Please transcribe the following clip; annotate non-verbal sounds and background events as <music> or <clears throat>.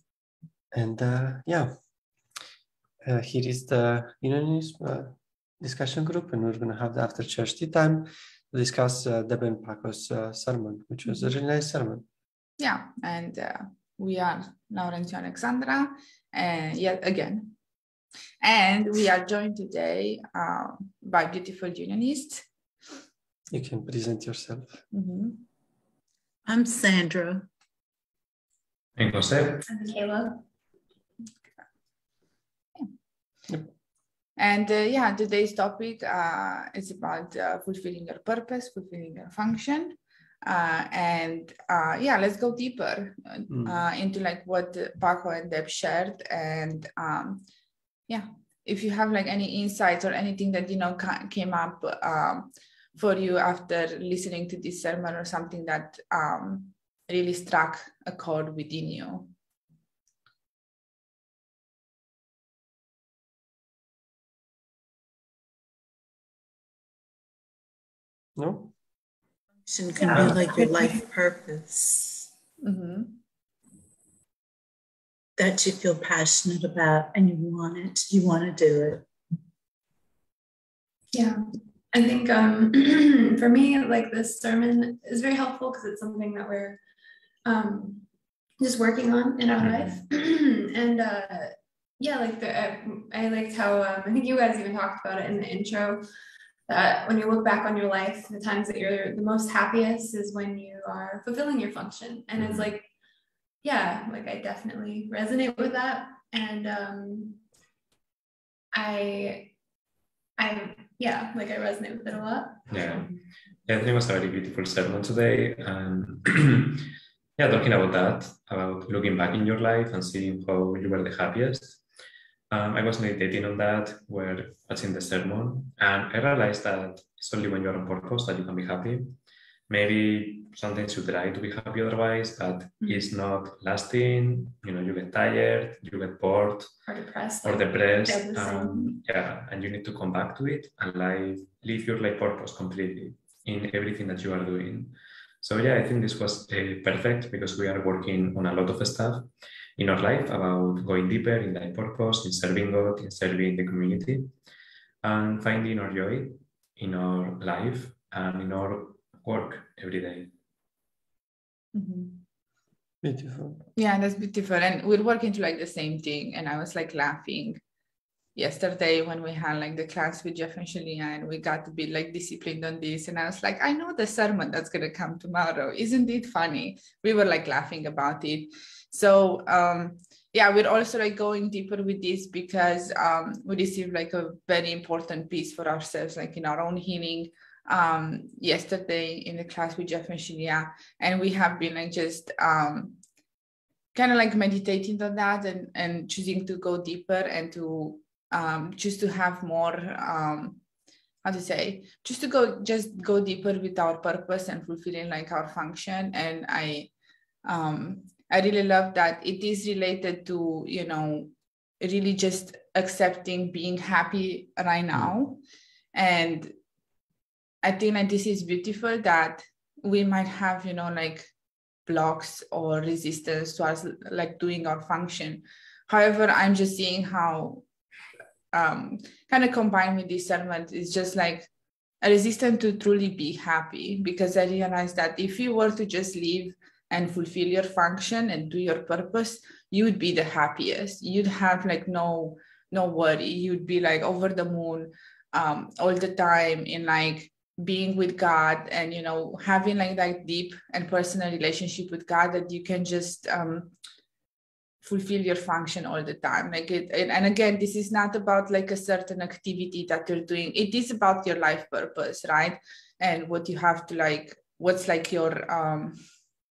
And uh, yeah, uh, here is the unionism uh, discussion group, and we're going to have the after church tea time to discuss uh, Deb and Paco's uh, sermon, which was a really nice sermon. Yeah, and uh, we are Laurencio Alexandra, and yet again. And we are joined today uh, by beautiful unionists. You can present yourself. Mhm. I'm Sandra. And Jose, I'm Michaela. And uh, yeah, today's topic uh, is about uh, fulfilling your purpose, fulfilling your function. Uh, and uh, yeah, let's go deeper uh, Mm. uh, into like what Paco and Deb shared. And um, yeah, if you have like any insights or anything that you know ca- came up um, for you after listening to this sermon or something that um, really struck a chord within you. No? Function can be like your life <laughs> purpose Mhm. that you feel passionate about and you want it. You want to do it. Yeah, I think um, <clears throat> for me, like this sermon is very helpful because it's something that we're um, just working on in our life. <clears throat> and uh, yeah, like the, I, I liked how um, I think you guys even talked about it in the intro that when you look back on your life, the times that you're the most happiest is when you are fulfilling your function. And it's like, yeah, like I definitely resonate with that. And um, I, I, yeah, like I resonate with it a lot. yeah, yeah, I think it was a very beautiful sermon today. <clears throat> Yeah, talking about that, about looking back in your life and seeing how you were the happiest. Um, I was meditating on that while watching the sermon, and I realized that it's only when you're on purpose that you can be happy. Maybe sometimes you try to be happy otherwise, but it's not lasting. You know, you get tired, you get bored, or depressed. or depressed. Um, yeah, and you need to come back to it and live, live your life purpose completely in everything that you are doing. So yeah, I think this was uh, perfect because we are working on a lot of stuff in our life about going deeper in life purpose, in serving God, in serving the community, and finding our joy in our life and in our work every day. Mhm. Beautiful. Yeah, that's beautiful. And we're working to like the same thing. And I was like laughing yesterday when we had like the class with Jeff and Shaleia and we got to be like disciplined on this. And I was like, I know the sermon that's gonna come tomorrow. Isn't it funny? We were like laughing about it. So um yeah, we're also like going deeper with this because um we received like a very important piece for ourselves, like in our own healing um yesterday in the class with Jeff and Shaleia and we have been like just um kind of like meditating on that and and choosing to go deeper and to um just to have more um how to say just to go just go deeper with our purpose and fulfilling like our function. And i um i really love that it is related to you know really just accepting being happy right now. And I think that this is beautiful that we might have, you know, like blocks or resistance to us like doing our function. However, I'm just seeing how um kind of combined with this element is just like a resistance to truly be happy because I realized that if you were to just live and fulfill your function and do your purpose, you would be the happiest. You'd have like no no worry. You'd be like over the moon um all the time in like being with God and you know having like that deep and personal relationship with God that you can just um fulfill your function all the time. Like it and, again this is not about like a certain activity that you're doing. It is about your life purpose right? And what you have to like what's like your um